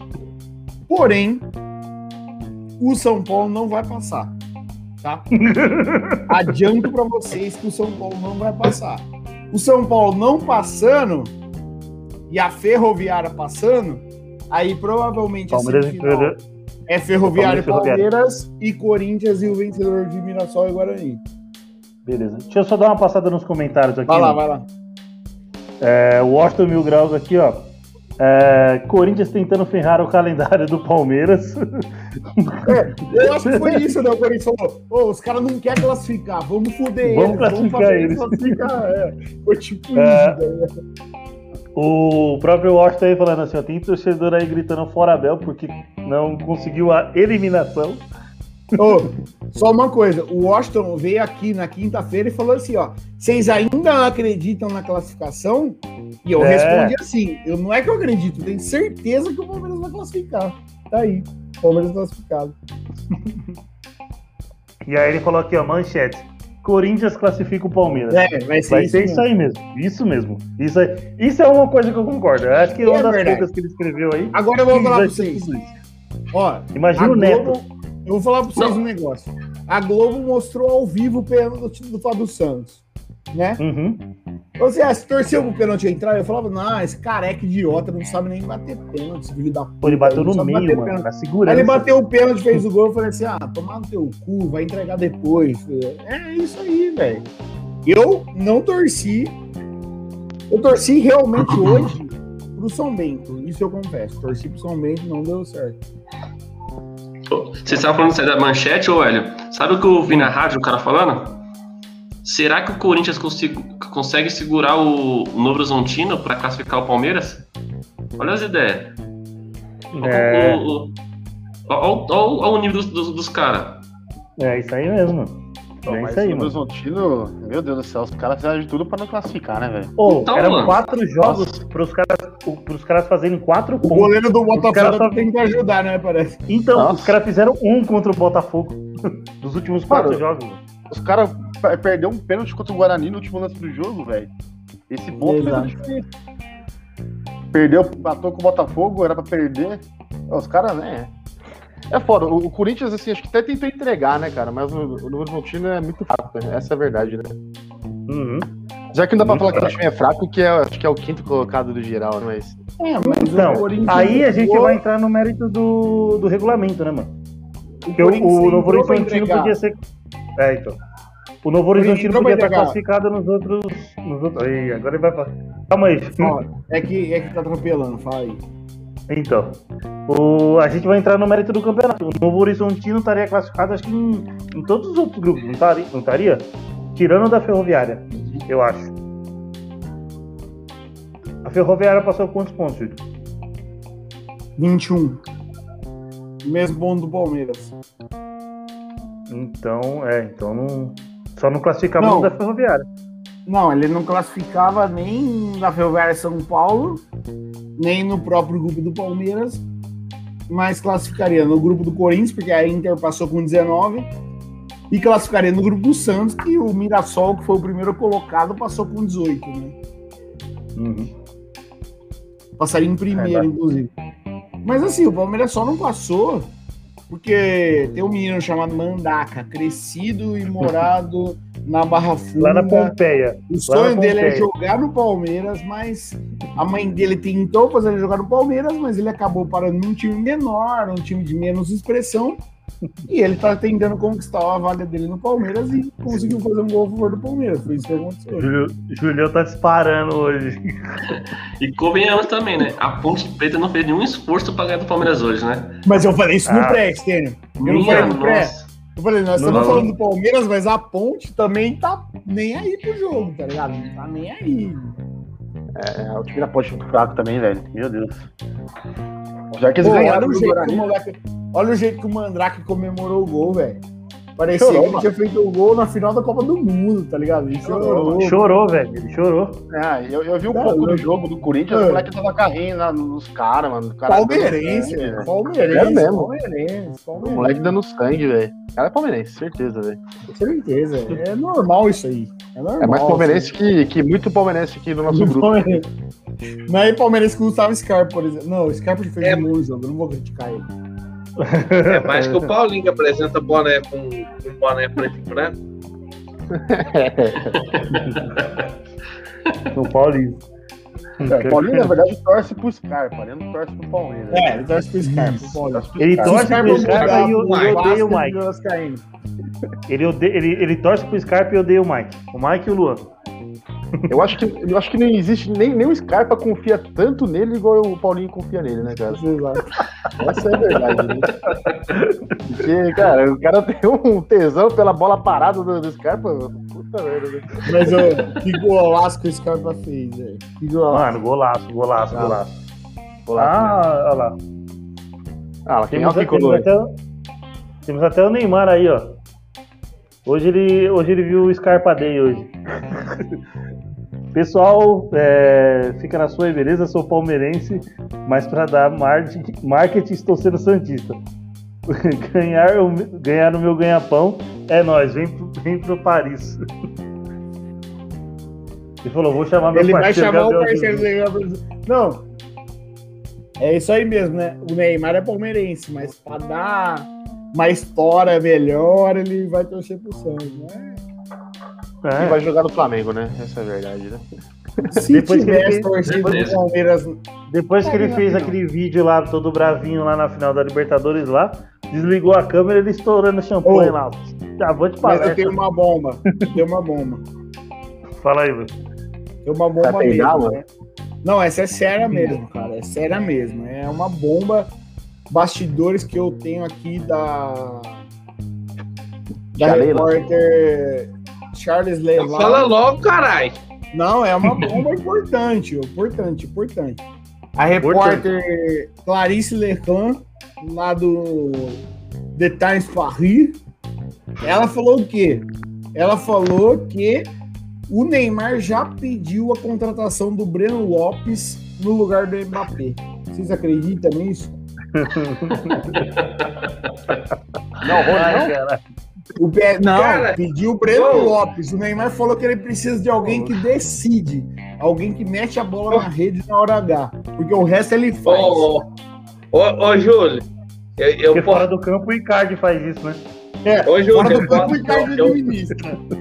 Porém, o São Paulo não vai passar, tá? Adianto para vocês que o São Paulo não vai passar. O São Paulo não passando e a Ferroviária passando, aí provavelmente a Palmeiras semifinal Ferroviária. é Ferroviária e Palmeiras e e Corinthians e o vencedor de Mirassol e Guarani. Beleza. Deixa eu só dar uma passada nos comentários aqui. Vai lá, vai lá. É, o Washington Mil Graus aqui, ó. É, Corinthians tentando ferrar o calendário do Palmeiras. Eu acho que foi isso, né? O Corinthians falou: Ô, os caras não querem classificar, vamos foder Vamos eles. classificar fazer eles." classificar, é. Foi tipo É. isso, né? O próprio Washington aí falando assim, ó, tem torcedor aí gritando fora Abel porque não conseguiu a eliminação. Ô, só uma coisa, o Washington veio aqui na quinta-feira e falou assim, ó, vocês ainda acreditam na classificação? E eu É. respondi assim, eu não é que eu acredito, tenho certeza que o Palmeiras vai classificar. Tá aí, Palmeiras classificado. E aí ele falou aqui, ó, manchete. Corinthians classifica o Palmeiras. É, vai ser Vai isso. ser isso mesmo. aí mesmo. Isso mesmo. Isso, aí, isso é uma coisa que eu concordo. Eu acho que É uma das coisas que ele escreveu aí. Agora eu vou falar pra vocês. Ó, Imagina o Neto. Globo, eu vou falar pra vocês um negócio. A Globo mostrou ao vivo o pênalti do time do Fábio Santos, né? Uhum. Você ah, se torceu pro pênalti entrar, eu falava, não, esse careca idiota não sabe nem bater pênalti, esse filho da Pô, ele bateu no meio, mano. pênalti. Na Aí segurança. ele bateu o pênalti, fez o gol, eu falei assim, ah, tomar no teu cu, vai entregar depois. É isso aí, velho. Eu não torci, eu torci realmente hoje pro São Bento, isso eu confesso. Torci pro São Bento, não deu certo. Vocês estavam falando aí da manchete, ô Hélio? Sabe o que eu ouvi na rádio, o cara falando? Será que o Corinthians consigo- consegue segurar o Novo Horizontino para classificar o Palmeiras? Olha as ideias. É, O- o- o- Olha olha- olha o nível dos, dos, dos caras. é isso aí mesmo, É mas isso aí, o mano. Horizontino, meu Deus do céu, os caras fizeram de tudo pra não classificar, né, velho? Pô, Então, eram mano. quatro jogos pros caras, pros caras fazerem quatro O pontos. goleiro do Botafogo só- tem que ajudar, né, parece. Então, Nossa. os caras fizeram um contra o Botafogo dos últimos quatro Mano, jogos. Os caras pe- perdeu um pênalti contra o Guarani no último lance do jogo, velho. Esse ponto Exato. diferença. Perdeu, matou com o Botafogo, era pra perder. Os caras, né? É foda. O, o Corinthians, assim, acho que até tentou entregar, né, cara? Mas o, o Novo é muito fraco, né? Essa é a verdade, né? Uhum. Já que não dá pra Muito falar que o time é fraco, que é, acho que é o quinto colocado do geral, né? Mas. É, mas Então, o aí a gente vai entrar no mérito do, do regulamento, né, mano? o Porque o, Corinthians o Novo Horizontino podia ser. É, então. O Novo Ele Horizontino entrou podia estar classificado nos outros. Nos outros... Ih, agora ele vai falar. Calma aí. Ó, é que, é que tá atropelando, fala aí. Então, o, a gente vai entrar no mérito do campeonato. O Novo Horizontino estaria classificado, acho que em, em todos os outros grupos, não estaria? Não estaria? Tirando da Ferroviária. eu acho. A Ferroviária passou quantos pontos, Júlio? 21. Mesmo ponto do Palmeiras. Então, é, então não. Só não classificamos Não. da Ferroviária. Não, ele não classificava nem na Ferroviária São Paulo, nem no próprio grupo do Palmeiras, mas classificaria no grupo do Corinthians, porque a Inter passou com 19, e classificaria no grupo do Santos, que o Mirassol, que foi o primeiro colocado, passou com 18, né? Uhum. Passaria em primeiro, É, inclusive. Mas assim, o Palmeiras só não passou porque tem um menino chamado Mandaca, crescido e morado na Barra Funda. Lá na Pompeia. O sonho dele é jogar no Palmeiras, mas a mãe dele tentou fazer ele jogar no Palmeiras, mas ele acabou parando num time menor, um time de menos expressão. E ele tá tentando conquistar a vaga dele no Palmeiras e conseguiu fazer um gol a favor do Palmeiras. Foi isso que aconteceu. Júlio, Julião tá disparando hoje. E convenhamos também, né? A Ponte Preta não fez nenhum esforço pra ganhar do Palmeiras hoje, né? Mas eu falei isso no Ah. pré, Stênio. Eu não Minha falei no pré. nossa. Eu falei, nós Não, estamos não. falando do Palmeiras, mas a ponte também tá nem aí pro jogo, tá ligado? Não tá nem aí. É, o time da Ponte muito fraco também, velho. Meu Deus. Já que eles Pô, olha, ganharam o do jeito que o Guarani. moleque, olha o jeito que o Mandrake comemorou o gol, velho. Parecia Chorou, que ele tinha feito o gol na final da Copa do Mundo, tá ligado? Ele chorou. Chorou, velho. Ele chorou. Ah, eu, eu vi um Tá pouco do louco. jogo do Corinthians, É. o moleque tava carrinho lá nos caras, mano. O cara Palmeirense, velho. Palmeirense. É mesmo. Palmeirense. O Palmeirense. moleque dando sangue, velho. O cara é palmeirense, certeza, velho. Com certeza. É normal isso aí. É normal. É mais palmeirense que, que muito palmeirense aqui no nosso assim. grupo. Palmeirense. Não é palmeirense que o Gustavo Scarpa, por exemplo. Não, o Scarpa fez É. um bom jogo, eu não vou criticar ele. É mais que o Paulinho que apresenta boné com, com boné preto e branco. No Paulinho. É, o Paulinho, na verdade, torce pro Scarpa, ele não torce pro Palmeiras. É, ele torce pro Scarpa. Ele torce pro Scarpa e eu, odeio o Mike. ele ode- ele, ele torce pro Scarpa e eu odeio o Mike. O Mike e o Luan. Eu acho que, eu acho que não existe, nem, nem o Scarpa confia tanto nele igual o Paulinho confia nele, né, cara? Exato. Essa é a verdade, né? Porque, cara, o cara tem um tesão pela bola parada do, do Scarpa. Puta merda, né? Mas ô, que golaço que o Scarpa fez, velho. Que golaço. Mano, golaço, golaço, golaço. Lá, Ah, olha lá. ah, lá, quem Temos, até, o- temos até o Neymar aí, ó. Hoje ele, hoje ele viu o Scarpa Day hoje. Pessoal, é, fica na sua beleza? Sou palmeirense, mas para dar mar- marketing estou sendo santista. ganhar, o, ganhar o meu ganha-pão é nós, vem pro, vem pro Paris. Ele falou, vou chamar meu Ele vai parceiro chamar o Gabriel parceiro Jesus. dele. Não. É isso aí mesmo, né? O Neymar é palmeirense, mas pra dar uma história melhor, ele vai torcer pro Santos, né? E É. vai jogar no Flamengo, né? Essa é a verdade, né? Se Depois que ele tivesse fez- depois- Palmeiras. Depois que ele fez aquele vídeo lá, todo bravinho lá na final da Libertadores lá, desligou a câmera ele estourando champanhe Ô. lá. Acabou de Mas palestra. eu tenho uma bomba. Tem uma bomba. Fala aí, velho. Tem uma bomba peidar, mesmo. né? Não, essa é séria mesmo, cara. É séria mesmo. É uma bomba. Bastidores que eu tenho aqui da. Da Tia Leila. repórter Charles Leila. Fala logo, caralho. Não, é uma bomba importante, importante, importante. A repórter Clarice Leclan, lá do The Times Paris, ela falou o quê? Ela falou que o Neymar já pediu a contratação do Breno Lopes no lugar do Mbappé. Vocês acreditam nisso? Não, Rony, Ai, não? cara. O Pe- Não, Cara, pediu o Breno. Lopes. O Neymar falou que ele precisa de alguém que decide, alguém que mete a bola na rede na hora H, porque o resto ele faz. Ô, ô, ô, ô, Júlio. Eu, eu Porque fora posso. do campo o Icardi faz isso, né? É, Ô, Júlio, fora do campo posso- e Icardi eu- administra.